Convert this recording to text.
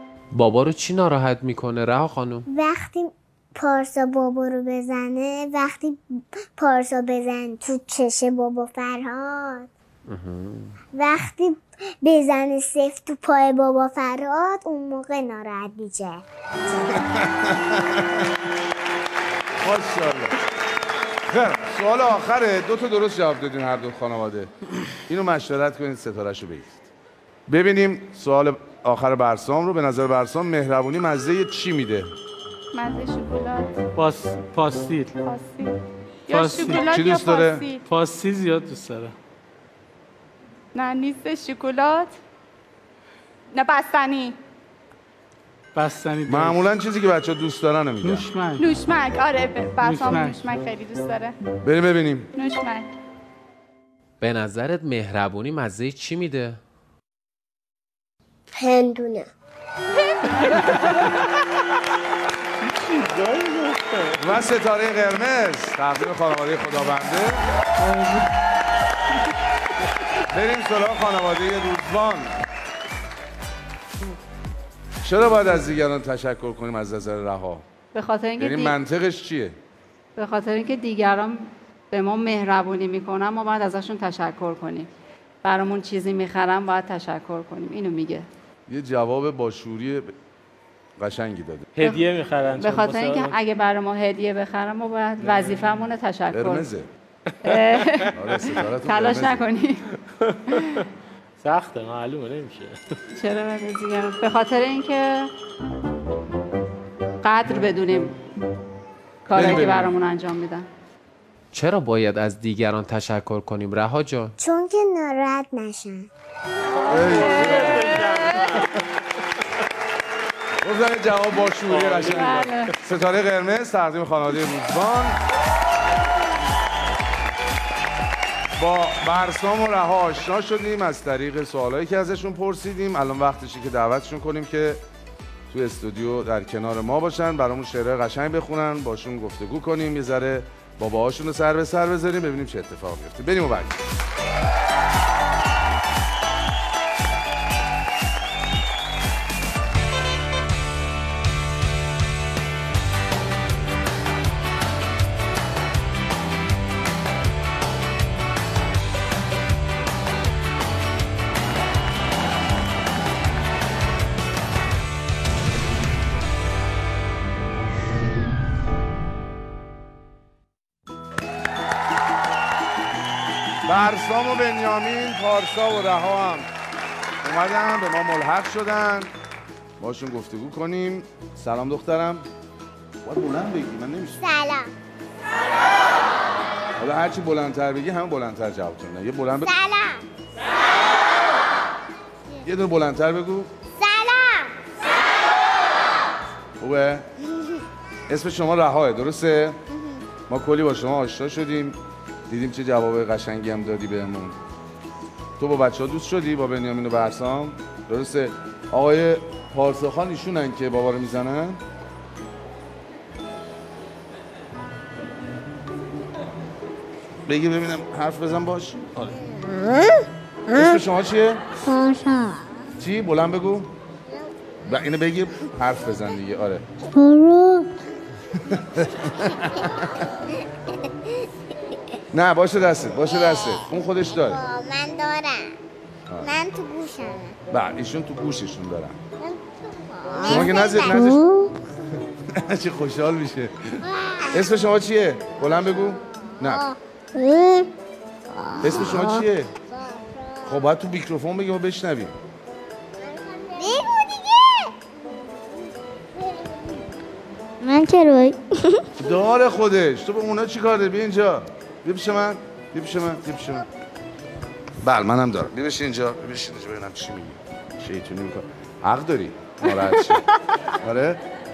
بابا رو چی ناراحت می‌کنه رها خانم؟ وقتی پارسا بابا رو بزنه وقتی پارسا بزن تو چش بابا فرهاد. وقتی بزنه سفت تو پای بابا فرهاد اون موقع ناراحت میشه. ماشاءالله. خیلی سوال آخره. دو تا درست جواب دادین هر دو خانواده. اینو مشورت کنید ستارهشو بگید ببینیم سوال آخر برسام رو. به نظر برسام مهربونی مزه چی میده؟ مزه شکلات. پاس پاستیل پاستیل یا. شکلات چی یا دوست داره؟ پاستیل پاستیل زیاد دوست داره. نه نیست شکلات. نه بستنی. بستنی درست. معمولا چیزی که بچه دوست دارن میگن. نوشمن نوشمک. آره بسام نوشمک. نوشمک خیلی دوست داره. بریم ببینیم. نوشمک. به نظرت مهربونی مزه چی میده؟ هندونه. و ستاره قرمز. تقدیم خانواده خدابنده بریم سراغ خانواده روزبان چرا باید از دیگران تشکر کنیم از نظر رها؟ به خاطر اینکه یعنی دی- منطقش چیه؟ به خاطر اینکه دیگران به ما مهربونی می‌کنن ما باید ازشون تشکر کنیم. برامون چیزی می‌خرن باید تشکر کنیم. اینو میگه. یه جواب باشوری قشنگی داده. هدیه می‌خرن به خاطر اینکه اگه برای ما هدیه بخرن ما باید وظیفمون تشکر قرمزه. آره تلاش. نکنی. سخته معلومه نمیشه. چرا باید از دیگران به خاطر اینکه قدر بدونیم کاری که. برامون انجام میدن. چرا باید از دیگران تشکر کنیم رها جان؟ چون که ناراحت نشن. گفتن جواب باشوری قشنگی. داد. بله. ستاره قرمز تقدیم خانواده روزبان با برسام و رها آشنا شدیم از طریق سوالایی که ازشون پرسیدیم. الان وقتشه که دعوتشون کنیم که تو استودیو در کنار ما باشن برامون شعرهای قشنگ بخونن باشون گفتگو کنیم یه ذره باباهاشون رو سر به سر بذاریم ببینیم چه اتفاق میفته. بریم و برگردیم. پارسا و رها هم اومدن به ما ملحق شدن. باشون گفتگو کنیم. سلام دخترم. باید بلند بگی من نمیشه سلام. حالا هرچی بلندتر بگی همه بلندتر جوابتون نه یه بلند بگو سلام. یه دور بلندتر بگو. سلام. خوبه؟ اسم شما رهاه درسته؟ ما کلی با شما آشنا شدیم. دیدیم چه جواب قشنگی هم دادی بهمون. تو با بچه ها دوست شدی؟ با بنیامین و برسام؟ درسته. آقای پارساخان ایشونن که بابا رو می‌زنن؟ بگی ببینم حرف بزن باش. اسم شما چیه؟ پارسا. چی؟ بلند بگو. ب- اینو بگی حرف بزن دیگه. آره. برو نه باشه دستت باشه دستت. اون خودش داره. من دارم. من تو گوشمه بله ایشون تو گوششون دارن. من شما که نزد نزد چه خوشحال میشه. اسم شما چیه؟ بلند بگو. نه. اسم شما چیه؟ خب باید تو میکروفون بگی ما بشنویم. بگو دیگه. من چرا داره خودش. تو به اونا چی کار داری؟ بیا اینجا. بیا پیش من. بیا پیش من. بیا پیش من. بله منم دارم. بشین اینجا بشین اینجا ببینم چی میگی. شیطونی میکن حق داری؟ ناراحت شی. آره؟